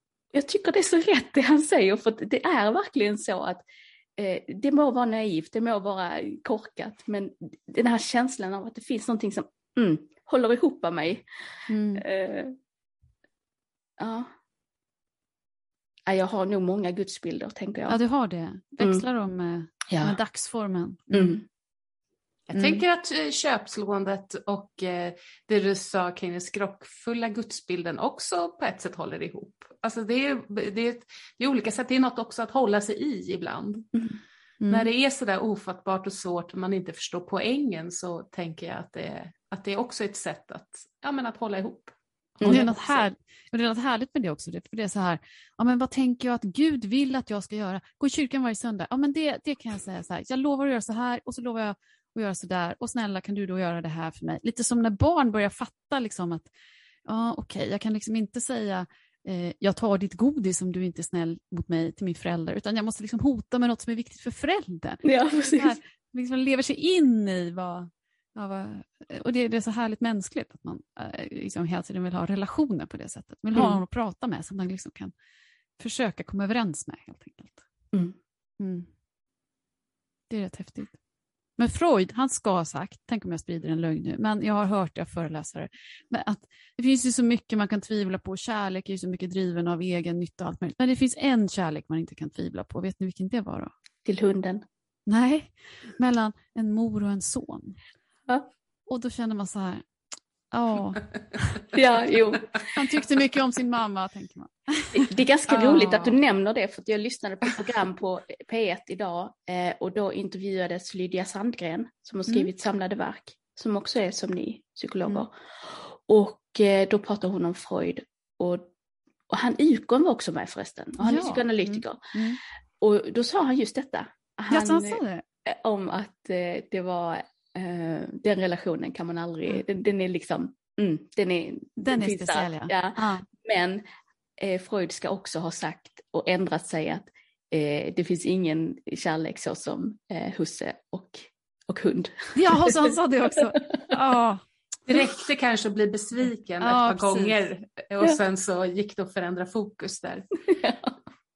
jag tycker det är så rätt det han säger, för det är verkligen så att eh, det må vara naivt, det må vara korkat, men den här känslan av att det finns någonting som mm, håller ihop av mig. Mm. Eh, ja. Jag har nog många gudsbilder, tänker jag. Ja, du har det. Växlar mm. de med, ja. med dagsformen? Mm. Jag mm. tänker att eh, köpslåendet och eh, det du sa kring den skrockfulla gudsbilden också på ett sätt håller ihop. Alltså det är, det är, det är olika sätt, det är något också att hålla sig i ibland. Mm. Mm. När det är sådär ofattbart och svårt och man inte förstår poängen så tänker jag att det, att det är också ett sätt att, ja, men att hålla ihop. Och det, är något här, det är något härligt med det också, för det är så här, ja, men vad tänker jag att Gud vill att jag ska göra? Gå i kyrkan varje söndag, ja, men det, det kan jag säga så här, jag lovar att göra så här och så lovar jag att göra så där och snälla kan du då göra det här för mig? Lite som när barn börjar fatta liksom att, ja okej, okay, jag kan liksom inte säga eh, jag tar ditt godis om du inte är snäll mot mig till min förälder, utan jag måste liksom hota med något som är viktigt för föräldern. Ja, precis. Här, liksom lever sig in i vad, ja, vad och det, det, är så härligt mänskligt att man eh, liksom hela tiden vill ha relationer på det sättet. Vill mm. ha någon att prata med som man liksom kan försöka komma överens med helt enkelt. Mm. Mm. Det är rätt häftigt. Men Freud, han ska ha sagt, tänk om jag sprider en lögn nu, men jag har hört det av föreläsare, men att det finns ju så mycket man kan tvivla på. Kärlek är ju så mycket driven av egen nytta och allt möjligt. Men det finns en kärlek man inte kan tvivla på. Vet ni vilken det var då? Till hunden. Nej, mellan en mor och en son. Ja. Och då känner man så här, ja. ja, jo. Han tyckte mycket om sin mamma, tänker man. Det är ganska roligt att du nämner det, för jag lyssnade på ett program på P1 idag eh, och då intervjuades Lydia Sandgren som har skrivit mm. samlade verk, som också är som ni psykologer. Mm. Och eh, då pratar hon om Freud och, och han Ukon var också med förresten, och han ja. är psykoanalytiker. Mm. mm. Och då sa han just detta. Han, ja, han sa det? Eh, om att det var, eh, den relationen kan man aldrig, mm. den, den, är liksom, mm, den är, den är speciell ja. ja. Ah. Men eh, Freud ska också ha sagt och ändrat sig att eh, det finns ingen kärlek så som eh, husse och, och hund. Ja, så han sa det också. Ja. Det räckte kanske att bli besviken ja, ett par precis. gånger och sen så gick det att förändra fokus där. Ja.